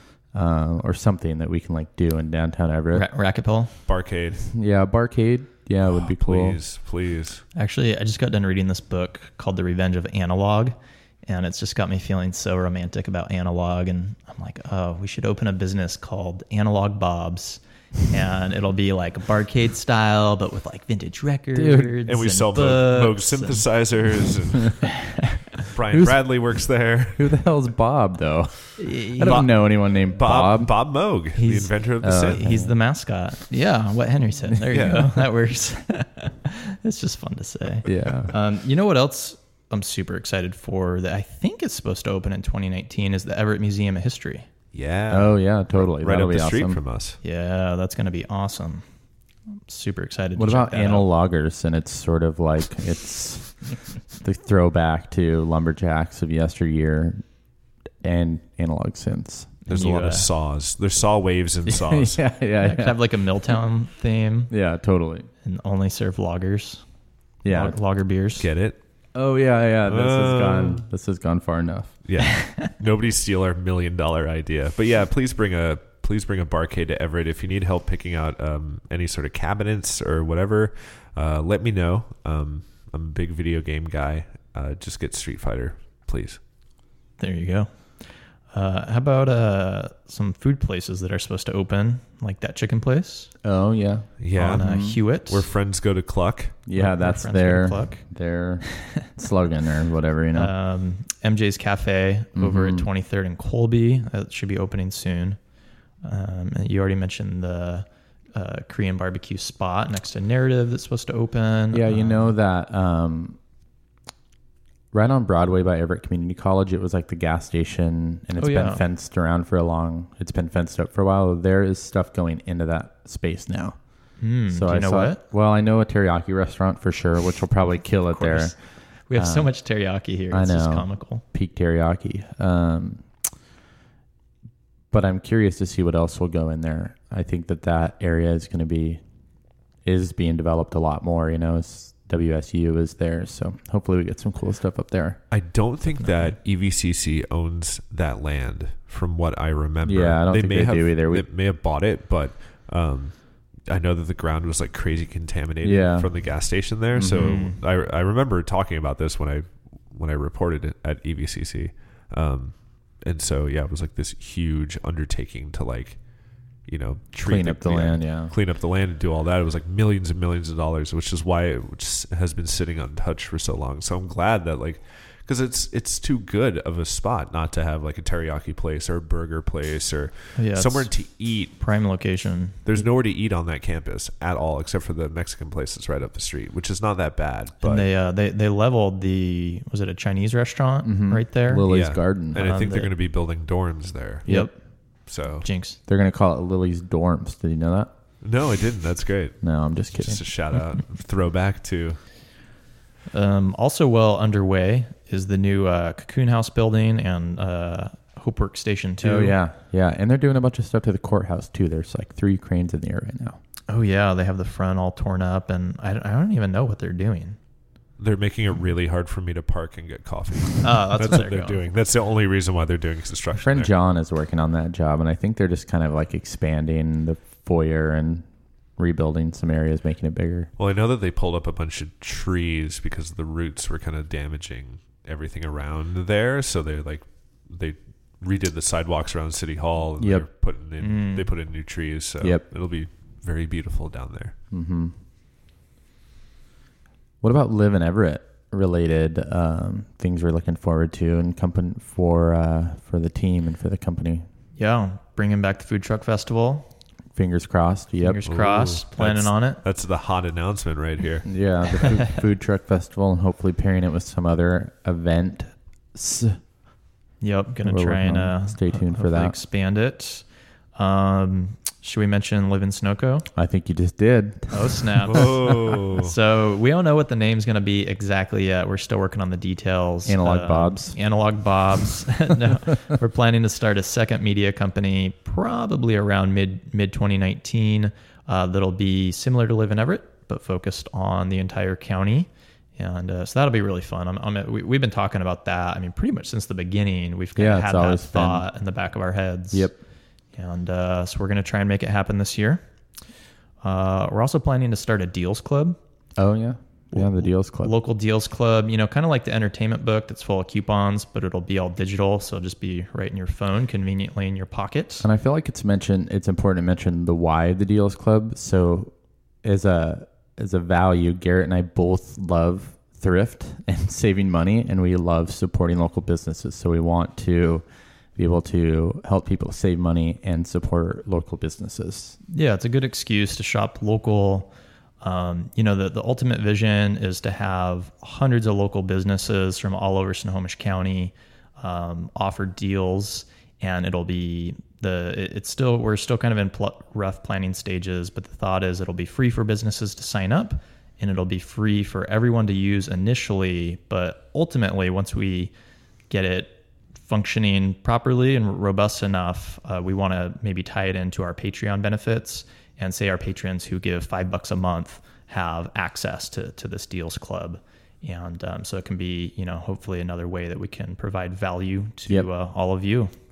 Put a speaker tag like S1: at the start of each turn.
S1: Uh, or something that we can like do in downtown Everett.
S2: Ra- racquetball.
S3: Barcade,
S1: Yeah, barcade. Yeah, would be cool.
S3: Oh, please, please.
S2: Actually, I just got done reading this book called The Revenge of Analog, and it's just got me feeling so romantic about analog. And I'm like, oh, we should open a business called Analog Bob's. and it'll be like a barcade style, but with like vintage records.
S3: And we sell the Moog
S2: books and-
S3: synthesizers. And Brian
S1: Who's-
S3: Bradley works there.
S1: Who the hell's Bob though? I
S2: Bob-
S1: don't know anyone named
S3: Bob
S1: Bob. uh,
S3: Bob, Moog, the
S2: He's-
S3: inventor of the synth.
S2: He's the mascot. Yeah, what Henry said. There you
S3: Yeah.
S2: go. That works. it's just fun to say.
S1: Yeah.
S2: Um, you know what else I'm super excited for that I think is supposed to open in 2019 is the Everett Museum of History.
S3: Yeah,
S1: Oh yeah, totally.
S3: right
S1: That'll
S3: up
S1: be
S3: the street
S1: awesome.
S3: from us.
S2: Yeah, that's going to be awesome. I'm super excited.
S1: What
S2: to check
S1: about
S2: that out.
S1: analogers? And it's sort of like it's the throwback to lumberjacks of yesteryear and analog synths.
S3: There's a
S2: you,
S3: lot
S2: uh,
S3: of saws. There's saw waves and saws.
S1: yeah,
S2: I
S1: yeah,
S2: could
S1: yeah.
S2: have like a Milltown theme
S1: Yeah, totally.
S2: and only serve lagers,
S1: Yeah.
S2: lag- lager beers.
S3: Get it?
S1: Oh yeah, yeah. This
S3: Uh.
S1: has gone. This has gone far enough.
S3: Yeah. Nobody steal our million dollar idea. But yeah, please bring a please bring a barcade to Everett if you need help picking out um, any sort of cabinets or whatever. Uh, let me know. Um, I'm a big video game guy. Uh, just get Street Fighter, please.
S2: There you go. Uh, how about uh, some food places that are supposed to open, like that chicken place
S1: Oh yeah,
S3: Yeah,
S2: on uh, Hewitt?
S3: where friends go to cluck.
S1: Mm-hmm. yeah.
S2: Our- our
S1: that's
S2: friends go to
S1: their
S2: Cluck.
S1: their slogan or whatever. You know.
S2: um, MJ's Cafe over at
S1: Mhm.
S2: 23rd and Colby. That should be opening soon. Um, and you already mentioned the uh, Korean barbecue spot next to Narrative that's supposed to open.
S1: yeah, you
S2: Um,
S1: know that. Um, right on Broadway by Everett Community College, it was like the gas station, and it's
S2: Oh,
S1: been
S2: yeah.
S1: fenced around for a long. It's been fenced up for a while. There is stuff going into that space now.
S2: hmm,
S1: So
S2: do you
S1: I
S2: know
S1: saw-
S2: what?
S1: Well, I know a teriyaki restaurant for sure, which will probably kill it there.
S2: course. We have so
S1: Um,
S2: much teriyaki here.
S1: I
S2: It's just
S1: know.
S2: comical.
S1: peak teriyaki. Um, but I'm curious to see what else will go in there. I think that that area is going to be is being developed a lot more. You know, it's, WSU is there, so hopefully we get some cool stuff up there.
S3: I don't think that E EVCC owns that land, from what I remember.
S1: Yeah, I don't think they
S3: have,
S1: do either. We-
S3: they may have bought it, but um, I know that the ground was like crazy contaminated
S1: Yeah. Mm-hmm.
S3: from the gas station there.
S2: Mhm.
S3: So I, I remember talking about this when I when I reported it at E EVCC, um, and so yeah, it was like this huge undertaking to like you know treat
S1: Clean up the land, yeah.
S3: clean up the land and do all that. It was like millions and millions of dollars, which is why it just has been sitting untouched for so long. So I'm glad that like because it's it's too good of a spot not to have like a teriyaki place or a burger place or
S2: Yeah, it's
S3: somewhere to eat.
S2: prime location.
S3: There's nowhere to eat on that campus at all, except for the Mexican place that's right up the street, which is not that bad. But
S2: and they uh, they they leveled the was it a Chinese restaurant
S1: Mm-hmm.
S2: right there?
S1: Lily's Garden.
S3: and I
S2: Um,
S3: think they're
S2: the-
S3: going to be building dorms there.
S2: Yep.
S3: So
S2: Jinx.
S1: They're going to call it Lily's Dorms. Did you know that?
S3: no, I didn't. That's great.
S1: No, I'm just kidding.
S3: Just a shout out, throwback to
S2: Um, also well underway is the new uh, Cocoon House building and uh, Hopework Station too.
S1: Oh yeah, yeah, and they're doing a bunch of stuff to the courthouse too. There's like three cranes in the air right now.
S2: Oh yeah, they have the front all torn up, and I don't, I don't even know what they're doing.
S3: they're making it really hard for me to park and get coffee.
S2: Oh, that's,
S3: That's,
S2: what
S3: what they're
S2: going.
S3: doing. That's the only reason why they're doing
S1: My
S3: construction.
S1: friend
S3: there.
S1: John is working on that job, and I think they're just kind of like expanding the foyer and rebuilding some areas, making it bigger.
S3: Well, I know that they pulled up a bunch of trees because the roots were kind of damaging everything around there. So they're like, they redid the sidewalks around City Hall. And
S1: Yep.
S3: They're putting in,
S2: Mm.
S3: they put in new trees. So
S1: Yep.
S3: it'll be very beautiful down there.
S1: hmm What about live in Everett related um, things we're looking forward to and company for uh, for the team and for the company?
S2: Yeah, bringing back the food truck festival.
S1: Fingers crossed. Yep.
S2: Fingers crossed.
S3: Ooh,
S2: planning
S3: that's-
S2: on it.
S3: That's the hot announcement right here.
S1: Yeah, the food, food truck festival, and hopefully pairing it with some other event.
S2: Yep, gonna
S1: We're
S2: try
S1: working
S2: and
S1: on it.
S2: uh,
S1: Stay
S2: ho-
S1: tuned for
S2: hopefully
S1: that.
S2: Expand it. Um, should we mention Live in Snoko?
S1: I think you just did.
S2: Oh snap!
S3: Oh,
S2: So we don't know what the name's going to be exactly yet. We're still working on the details. Um,
S1: Analog Bobs.
S2: Analog Bobs. no, we're planning to start a second media company, probably around mid mid 2019. Uh, that'll be similar to Live in Everett, but focused on the entire county. And uh, so that'll be really fun. I'm, I'm, we, we've been talking about that. I mean, pretty much since the beginning, we've kind
S1: Yeah,
S2: of
S1: it's
S2: had that
S1: always been-
S2: thought in the back of our heads.
S1: Yep.
S2: And uh, so we're going to try and make it happen this year. Uh, we're also planning to start a deals club
S1: Oh yeah, yeah. The deals club.
S2: local deals club you know kind of like the entertainment book that's full of coupons but it'll be all digital so it'll just be right in your phone conveniently in your pocket
S1: And I feel like it's mentioned. It's important to mention the why of the deals club. So, as a as a value, Garrett and I both love thrift and saving money, and we love supporting local businesses. So we want to be able to help people save money and support local businesses.
S2: yeah it's a good excuse to shop local um, you know the, the ultimate vision is to have hundreds of local businesses from all over snohomish county um, offer deals and it'll be the it- it's still we're still kind of in pl- rough planning stages but the thought is it'll be free for businesses to sign up and it'll be free for everyone to use initially but ultimately once we get it functioning properly and robust enough, uh, we want to maybe tie it into our Patreon benefits and say our patrons who give five bucks a month have access to, to this deals club. And um, so it can be, you know, hopefully another way that we can provide value to
S1: Yep.
S2: uh, all of you.